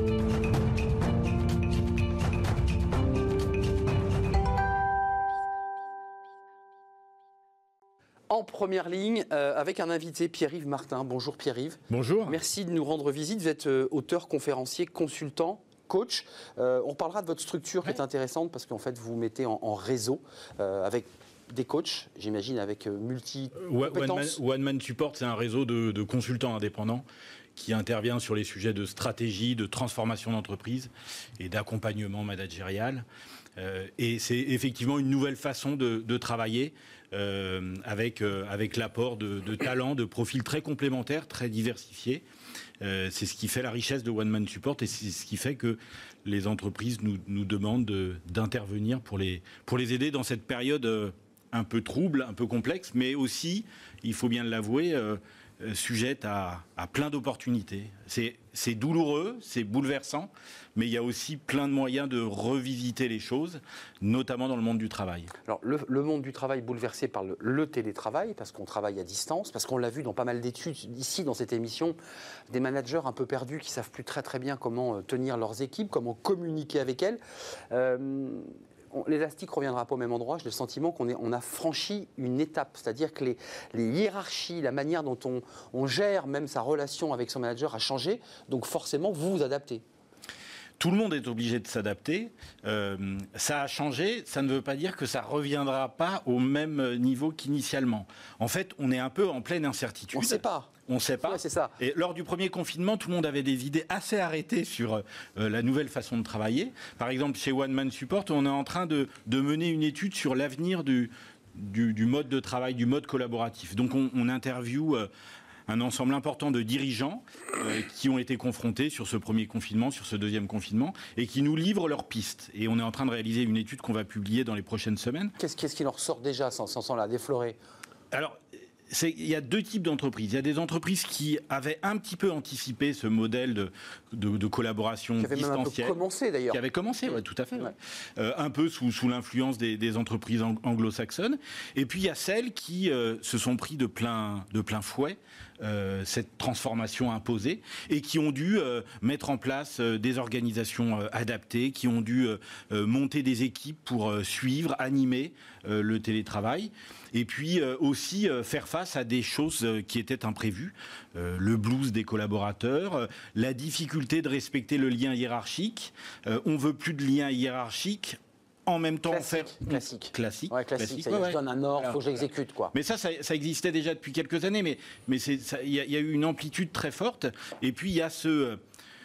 En première ligne euh, avec un invité, Pierre-Yves Martin. Bonjour Pierre-Yves. Bonjour. Merci de nous rendre visite. Vous êtes euh, auteur, conférencier, consultant. Coach, Euh, on parlera de votre structure qui est intéressante parce qu'en fait vous vous mettez en, en réseau avec des coachs, j'imagine avec multi One, compétences. Man, One Man Support, c'est un réseau de, de consultants indépendants qui intervient sur les sujets de stratégie, de transformation d'entreprise et d'accompagnement managérial. Euh, et c'est effectivement une nouvelle façon de, travailler euh, avec, euh, avec l'apport de, talents, de profils très complémentaires, très diversifiés. C'est ce qui fait la richesse de One Man Support et c'est ce qui fait que les entreprises nous, demandent de- d'intervenir pour les, pour les aider dans cette période un peu trouble, un peu complexe, mais aussi, il faut bien l'avouer, sujette à, à plein d'opportunités. C'est c'est douloureux, c'est bouleversant, mais il y a aussi plein de moyens de revisiter les choses, notamment dans le monde du travail. Alors, le, monde du travail bouleversé par le, télétravail, parce qu'on travaille à distance, parce qu'on l'a vu dans pas mal d'études ici, dans cette émission, des managers un peu perdus qui savent plus très très bien comment euh, tenir leurs équipes, comment communiquer avec elles. Euh, L'élastique reviendra pas au même endroit. J'ai le sentiment qu'on a franchi une étape, c'est-à-dire que les, les hiérarchies, la manière dont on, on gère même sa relation avec son manager a changé. Donc forcément, vous vous adaptez. Tout le monde est obligé de s'adapter. Euh, ça a changé, ça ne veut pas dire que ça reviendra pas au même niveau qu'initialement. En fait, on est un peu en pleine incertitude. On ne sait pas. On ne sait pas. Ouais, c'est ça. Et lors du premier confinement, tout le monde avait des idées assez arrêtées sur euh, la nouvelle façon de travailler. Par exemple, chez One Man Support, on est en train de, de mener une étude sur l'avenir du, du, du mode de travail, du mode collaboratif. Donc, on, on interviewe euh, un ensemble important de dirigeants euh, qui ont été confrontés sur ce premier confinement, sur ce deuxième confinement, et qui nous livrent leurs pistes. Et on est en train de réaliser une étude qu'on va publier dans les prochaines semaines. Qu'est-ce qui leur sort déjà sans, sans, sans la déflorer? Alors, il y a deux types d'entreprises. Il y a des entreprises qui avaient un petit peu anticipé ce modèle de, de, de collaboration Qui avait même un peu distancielle. commencé d'ailleurs. Qui avait commencé, ouais, tout à fait. ouais. Ouais. Euh, un peu sous, sous l'influence des, des entreprises ang- anglo-saxonnes. Et puis il y a celles qui euh, se sont pris de plein, de plein fouet euh, cette transformation imposée et qui ont dû euh, mettre en place euh, des organisations adaptées, qui ont dû monter des équipes pour suivre, animer le télétravail. Et puis aussi faire face à des choses qui étaient imprévues, le blues des collaborateurs, la difficulté de respecter le lien hiérarchique. On veut plus de lien hiérarchique. En même temps, Classique, faire classique. classique, Ouais, classique. ça ouais, je donne un ordre, faut que j'exécute quoi. Mais ça, ça, ça existait déjà depuis quelques années, mais il y, a- il y a eu une amplitude très forte. Et puis il y a ce